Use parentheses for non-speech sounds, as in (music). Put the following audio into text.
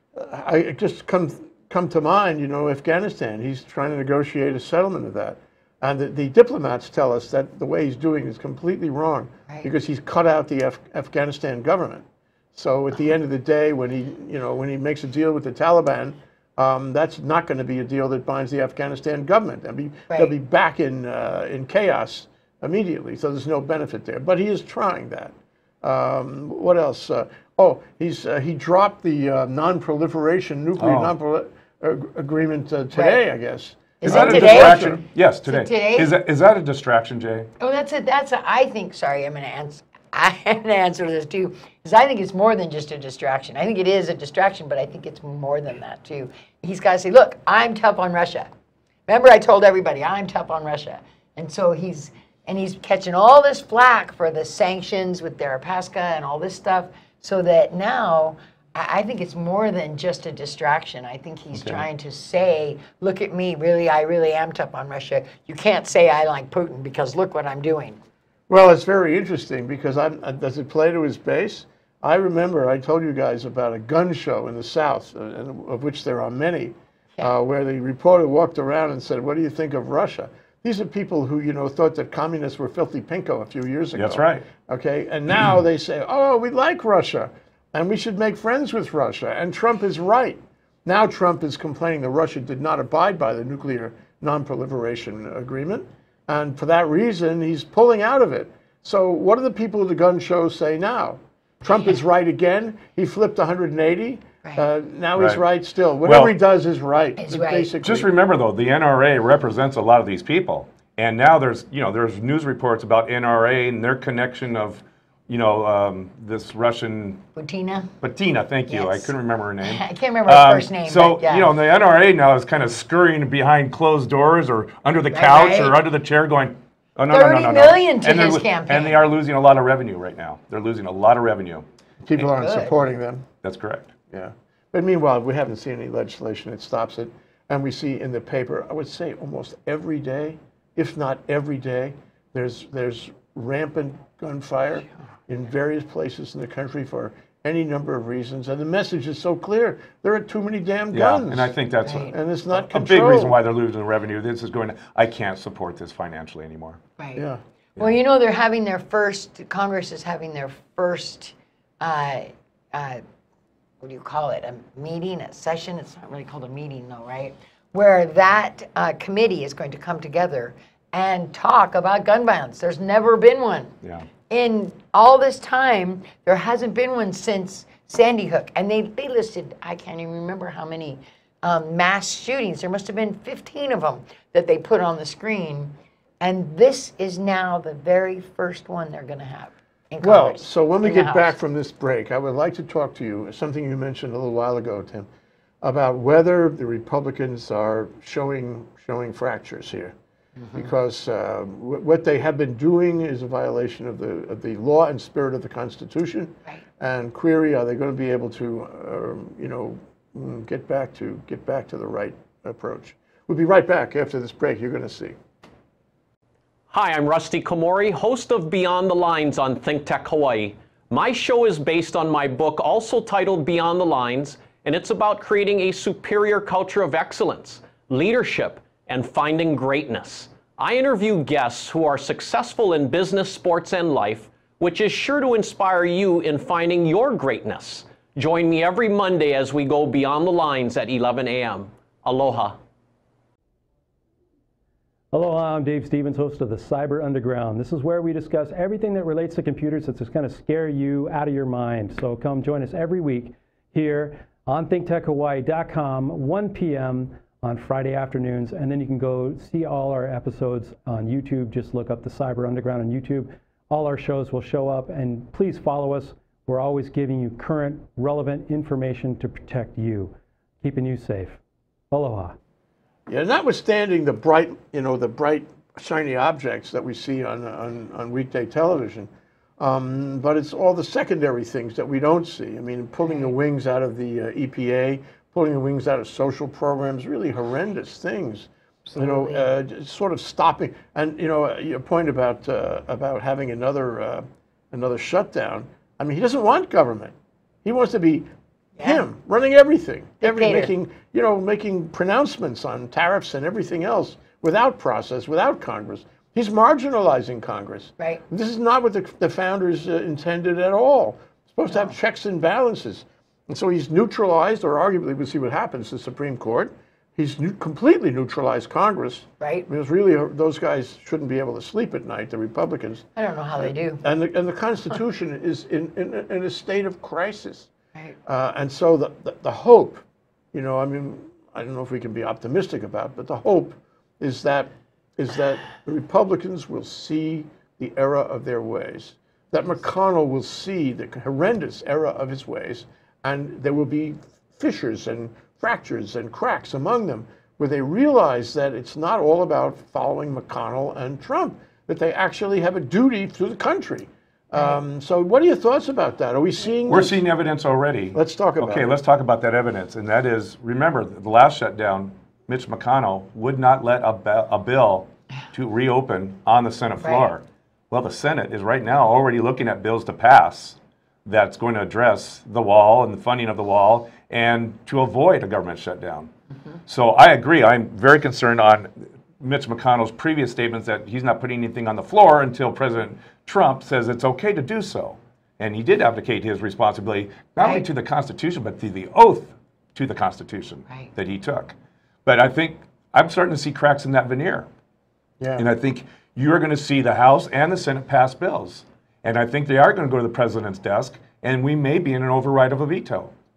I it just come come to mind, you know, Afghanistan. He's trying to negotiate a settlement of that, and the, the diplomats tell us that the way he's doing is completely wrong Right. because he's cut out the Af- Afghanistan government. So at the end of the day, when he, you know, when he makes a deal with the Taliban, um, that's not going to be a deal that binds the Afghanistan government. They'll be, they'll be back in uh, in chaos immediately. So there's no benefit there. But he is trying that. Um, what else? Uh, oh, he's uh, he dropped the uh, non-proliferation nuclear Oh. non agreement uh, today, Right. I guess. Is that it a today? distraction? Yes, today. today? Is that, is that a distraction, Jay? Oh, that's a, that's a, I think, sorry, I'm going to I'm going (laughs) to answer this too, because I think it's more than just a distraction. I think it is a distraction, but I think it's more than that too. He's got to say, look, I'm tough on Russia. Remember, I told everybody I'm tough on Russia. And so he's, and he's catching all this flack for the sanctions with Deripaska and all this stuff, so that now I, I think it's more than just a distraction. I think he's trying to say, look at me, really, I really am tough on Russia. You can't say I like Putin because look what I'm doing. Well, it's very interesting because I'm, uh, does it play to his base? I remember I told you guys about a gun show in the South, uh, and of which there are many, uh, where the reporter walked around and said, "What do you think of Russia?" These are people who, you know, thought that communists were filthy pinko a few years ago. That's right. Okay, and now they say, "Oh, we like Russia, and we should make friends with Russia." And Trump is right. Now Trump is complaining that Russia did not abide by the nuclear non-proliferation agreement, and for that reason, he's pulling out of it. So, what do the people at the gun show say now? Trump is right again. He flipped 180. Right. Uh, now he's Right. right still. Whatever Well- he does is right. Is right. Basically, Just remember, though, the NRA represents a lot of these people, and now there's you know there's news reports about NRA and their connection of you know um, this Russian Butina? Bettina. Thank you. I couldn't remember her name. (laughs) I can't remember her Um, first name. So but yeah. you know the NRA now is kind of scurrying behind closed doors or under the couch right. or under the chair, going, "Oh no, no, no, no, no!" million to and they're his campaign. and they are losing a lot of revenue right now. They're losing a lot of revenue, people aren't Good. supporting them. That's correct. Yeah. But meanwhile, we haven't seen any legislation that stops it. And we see in the paper, I would say almost every day, if not every day, there's, there's rampant gunfire in various places in the country for any number of reasons. And the message is so clear. There are too many damn Yeah, guns. and I think that's a, and it's not a big reason why they're losing revenue. This is going to, I can't support this financially anymore. Right. Yeah. Well, you know, they're having their first, Congress is having their first, uh, uh, what do you call it? A meeting, a session? It's not really called a meeting, though, right? Where that uh, committee is going to come together and talk about gun violence. There's never been one. Yeah. In all this time, there hasn't been one since Sandy Hook. And they, they listed, I can't even remember how many um, mass shootings. There must have been 15 of them that they put on the screen. And this is now the very first one they're going to have in Well, so when we get back from this break, I would like to talk to you, something you mentioned a little while ago, Tim, about whether the Republicans are showing, showing fractures here. Mm-hmm. Because uh, wh- what they have been doing is a violation of the, of the law and spirit of the Constitution. Right. And query, are they going to be able to, um, you know, mm, get back to, get back to the right approach? We'll be right back after this break, you're going to see. Hi, I'm Rusty Komori, host of Beyond the Lines on Think Tech Hawaii. My show is based on my book, also titled Beyond the Lines, and it's about creating a superior culture of excellence, leadership, and finding greatness. I interview guests who are successful in business, sports, and life, which is sure to inspire you in finding your greatness. Join me every Monday as we go beyond the lines at 11 a.m. Aloha. Hello, I'm Dave Stevens, host of the Cyber Underground. This is where we discuss everything that relates to computers that's just going to scare you out of your mind. So come join us every week here on thinktechhawaii.com, 1 p.m. on Friday afternoons. And then you can go see all our episodes on YouTube. Just look up the Cyber Underground on YouTube. All our shows will show up, and please follow us. We're always giving you current, relevant information to protect you, keeping you safe. Aloha. Yeah, notwithstanding the bright, you know, the bright, shiny objects that we see on, on, on weekday television, um, but it's all the secondary things that we don't see. I mean, pulling the wings out of the uh, EPA, pulling the wings out of social programs, really horrendous things. You know, uh, sort of stopping. And you know, your point about uh, about having another uh, another shutdown. I mean, he doesn't want government. He wants to be him running everything, every, making you know making pronouncements on tariffs and everything else without process, without Congress. He's marginalizing Congress. Right. This is not what the, the founders uh, intended at all. It's supposed to have checks and balances, and so he's neutralized, or arguably, we'll see what happens. The Supreme Court. He's nu- completely neutralized Congress. Right. Because really, those guys shouldn't be able to sleep at night. The Republicans. I don't know how they do. And the, and the Constitution is in, in, in a state of crisis. Right. Uh, and so the, the, the hope, you know, I mean, I don't know if we can be optimistic about, but the hope is that is that the Republicans will see the error of their ways, that McConnell will see the horrendous error of his ways, and there will be fissures and fractures and cracks among them, where they realize that it's not all about following McConnell and Trump, that they actually have a duty to the country. Um, so, what are your thoughts about that? Are we seeing? We're this? seeing evidence already. Let's talk about Okay, it. let's talk about that evidence. And that is, remember, the last shutdown, Mitch McConnell would not let a, ba- a bill to reopen on the Senate floor. Well, the Senate is right now already looking at bills to pass that's going to address the wall and the funding of the wall and to avoid a government shutdown. Mm-hmm. So I agree. I'm very concerned on Mitch McConnell's previous statements that he's not putting anything on the floor until President Trump says it's okay to do so. And he did abdicate his responsibility not only to the Constitution, but to the oath to the Constitution Right. that he took. But I think I'm starting to see cracks in that veneer. Yeah. And I think you're going to see the House and the Senate pass bills. And I think they are going to go to the president's desk, and we may be in an override of a veto.